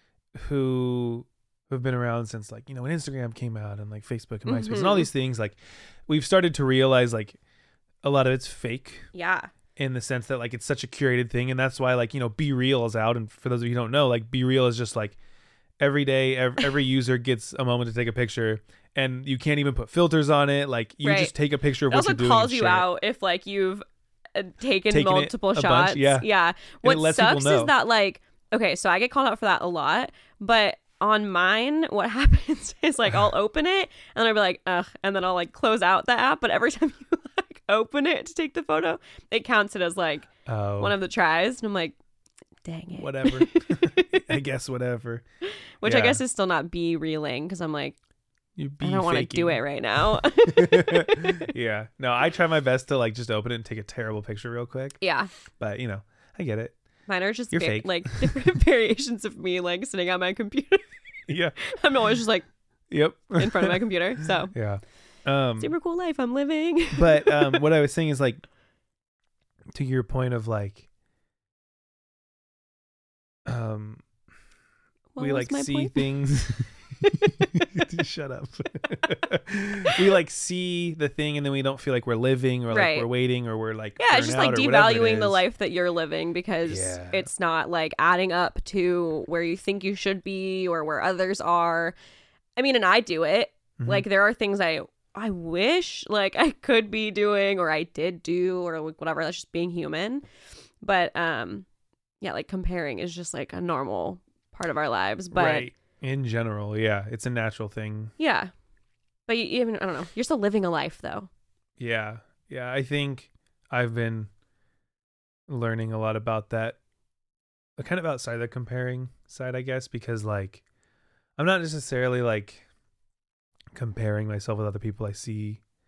who have been around since like you know when Instagram came out and like Facebook and MySpace and all Mhm. these things, like we've started to realize like a lot of it's fake yeah in the sense that like it's such a curated thing, and that's why like you know Be Real is out, and for those of you who don't know, like Be Real is just like every day ev- every user gets a moment to take a picture and you can't even put filters on it like you Right. just take a picture of it what also you're doing calls and you share it. out if like you've uh, taken, Taken it multiple a bunch, shots yeah. yeah what lets people sucks know. is that like okay so i get called out for that a lot but on mine what happens is like i'll open it and i'll be like ugh and then i'll like close out the app but every time you like open it to take the photo it counts it as like oh one of the tries and i'm like dang it whatever i guess whatever which I Yeah. guess is still not be reeling because I'm like you be I don't want to do faking. it right now. yeah. No, I try my best to like just open it and take a terrible picture real quick. yeah, But you know, I get it. mine are just You're va- fake. like different variations of me like sitting on my computer. Yeah. I'm always just like Yep. in front of my computer, so yeah. Um super cool life I'm living. but um what I was saying is like to your point of like um What we was like my see point? things shut up we like see the thing and then we don't feel like we're living or like Right. we're waiting or we're like Yeah, it's burnt just out like or whatever it devaluing the is. life that you're living because Yeah. it's not like adding up to where you think you should be or where others are. I mean, and I do it. Mhm. Like there are things I I wish like I could be doing or I did do or like whatever. That's just being human. But um yeah, like comparing is just like a normal part of our lives. But right in general yeah it's a natural thing yeah. But you, you- I mean, I don't know. You're still living a life though. Yeah. Yeah. I think I've been learning a lot about that, uh, kind of outside the comparing side, I guess, because like I'm not necessarily like comparing myself with other people I see